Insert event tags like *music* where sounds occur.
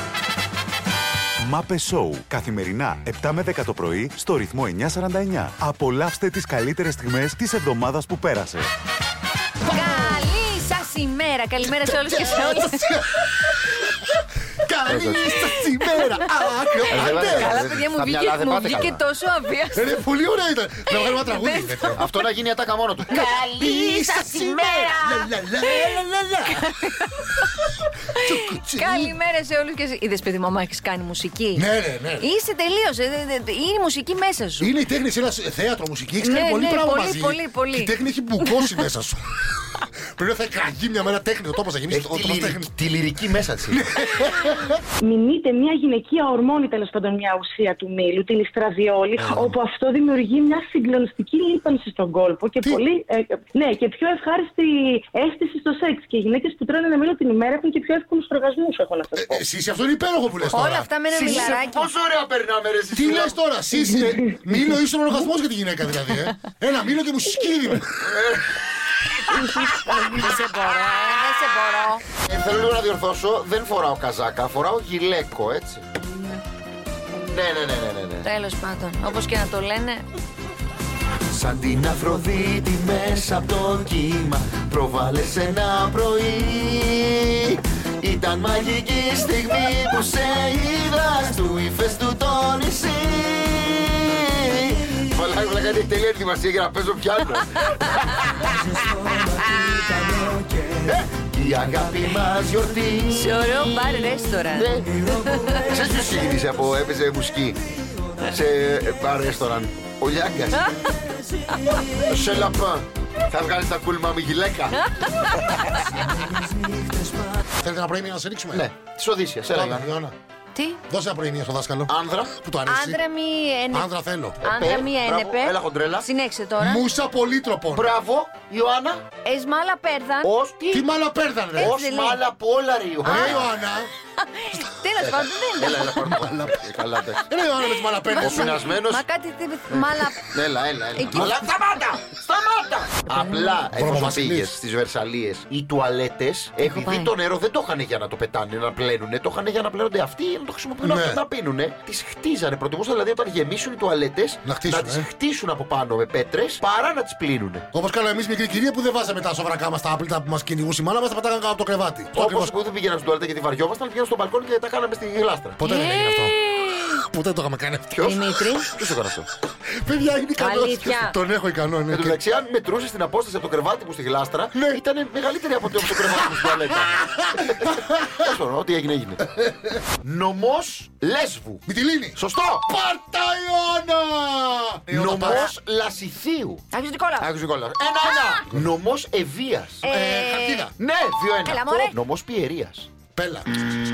Μάπε Σόου. Καθημερινά 7 με 10 το πρωί στο ρυθμό 949. Απολαύστε τις καλύτερες στιγμές της εβδομάδας που πέρασε. Καλή σα ημέρα. Καλημέρα σε όλου και σε όλε. Καλή λίστα σήμερα! Άκρο! Ε, βέβαια. Αντέρα! Καλά, παιδιά μου Στα βγήκε, μυαλά δεν μου πάτε βγήκε καλά. τόσο αβίαστο. Ε, Ρε, πολύ ωραία ήταν! Να βγάλουμε ένα τραγούδι. Πες Αυτό να γίνει ατάκα μόνο του. Καλή σα ημέρα. Λα, λα, λα, λα, λα, λα. Τσουκουτσί. Καλημέρα σε όλου και σε. Είδε παιδί μου, άμα έχεις κάνει μουσική. Ναι, ναι, ναι. Είσαι τελείω. Είναι η μουσική μέσα σου. Είναι η τέχνη σε ένα θέατρο, μουσική. Έχει Ναι, κάνει πολύ ναι, πράγμα πολύ, μαζί. πολύ, πολύ. Και Η τέχνη έχει μπουκώσει μέσα σου. Πρέπει να θα κραγεί μια μέρα τέχνη. Ο τόπο θα Ε, γεμίσει. Έχει Ο τη, τόπος λυρι- τέχνης. τη λυρική μέσα τη. μιμείται μια γυναικεία ορμόνη, τέλο πάντων μια ουσία του μήλου, την ιστραδιόλη, Ε. όπου αυτό δημιουργεί μια συγκλονιστική λίπανση στον κόλπο και Τι? πολύ. ε, ναι, και πιο ευχάριστη αίσθηση στο σεξ. Και οι γυναίκε που τρώνε ένα μήλο την ημέρα έχουν και πιο εύκολου οργασμού, έχω να σα πω. Ε, Εσύ αυτό είναι υπέροχο που λε τώρα. Όλα αυτά με ένα μιλαράκι. Πόσο ωραία περνάμε, ρε, εσύ. Τι λε τώρα, εσύ είσαι μήλο ίσον οργασμό για τη γυναίκα δηλαδή. Ε. Ένα μήλο και μου σκύδι με. Δεν σε μπορώ, ε, δεν σε μπορώ. Ε, Θέλω λίγο να διορθώσω. Δεν φοράω καζάκα, φοράω γυλαίκο, έτσι. Ναι, ναι, ναι, ναι, ναι. ναι. Τέλο πάντων, όπω και να το λένε. Σαν την Αφροδίτη μέσα από το κύμα Προβάλλες ένα πρωί Ήταν μαγική στιγμή που σε είδα Στου ύφες του το νησί Βαλάει βλακά έχει τελεία ετοιμασία για να παίζω *laughs* πιάνο Ε, Η αγάπη μας γιορτή Σε ωραίο μπαρ ρέστορα. Ναι. Ξέρεις ποιος ξεκίνησε από έπαιζε μουσική σε ε, μπαρ ρέστοραν. Ο Λιάγκας. Σε λαπά. Θα βγάλεις τα κούλμα με γυλαίκα. Θέλετε ένα πρωί να σε ρίξουμε. Ναι, της Οδύσσιας. Πάμε, Έλεγα. Ιωάννα. Τι, Δώσε ένα πρωί στο δάσκαλο. Άνδρα. Που το αρέσει. άνδρα ναι. μη ένεπε. Άνδρα θέλω. Άνδρα μη μπράβο, ένεπε. έλα χοντρέλα. Συνέχισε τώρα. Μούσα πολύτροπον. Μπράβο, Ιωάννα. Εσμάλα πέρδαν. Ως Τι μάλα πέρδαν, ρε. Ως λέει. μάλα από όλα, ρε Ιωάννα. Ρε Ε, Ιωάννα. Τέλο πάντων δεν Έλα, είναι. έλα, παρακαλώ. Ε, Καλά, εντάξει. Ρε Ιωάννα με τη μάλα πέρδαν. Ο πεινασμένος. Μα κάτι. τι- Μάλα. Έλα, έλα, έλα. Εκεί- Ε, Αλλά σταμάτα! Σταμάτα! Απλά εφόσον Βασιλής. πήγε στι Βερσαλίε, οι τουαλέτε, επειδή πάει. το νερό δεν το είχαν για να το πετάνε, να πλένουνε, το είχαν για να πλένονται αυτοί για να το χρησιμοποιούν Ναι. να- να πίνουνε. Τι χτίζανε. Προτιμούσαν δηλαδή όταν γεμίσουν οι τουαλέτε Να χτίσουν, τι ε. χτίσουν από πάνω με πέτρε παρά να τι πλύνουνε. Όπω κάναμε εμεί μικρή κυρία που δεν βάζαμε τα σοβρακά μα τα άπλυτα που μα κυνηγούσε η μάνα μα, τα πατάγαμε κάτω από το κρεβάτι. Αυτό Όπω ακριβώς. που δεν πήγαιναν στην τουαλέτα γιατί βαριόμασταν, αλλά πήγαιναν στον μπαλκόνι και τα κάναμε στη γλάστρα. Ποτέ δεν Ε! έγινε αυτό. Ε. Ποτέ δεν το είχαμε κάνει αυτό. Ποιο? Δημήτρη. Ποιο το έκανε αυτό. Παιδιά, είναι ικανό. Αλήθεια. Τον έχω ικανό, ναι. Εν τω μεταξύ, αν μετρούσε την απόσταση από το κρεβάτι μου στη γλάστρα, Ναι. ήταν μεγαλύτερη από ό,τι από το κρεβάτι μου στην τουαλέτα. Τέλος πάντων, ό,τι έγινε, έγινε. Νομό Λέσβου. Μη τη λύνει. Σωστό! Πάρτα Ιωάννα! Νομό Νομός- Λασιθίου. Άγιος Νικόλα. Άκουσε κόλλα. Ένα, ένα. Νομό Ευεία. Ε, Χαρτίδα. Ναι, δύο, ένα. Έλα, μωρέ. Νομό Πιερία. Πέλα. Ε.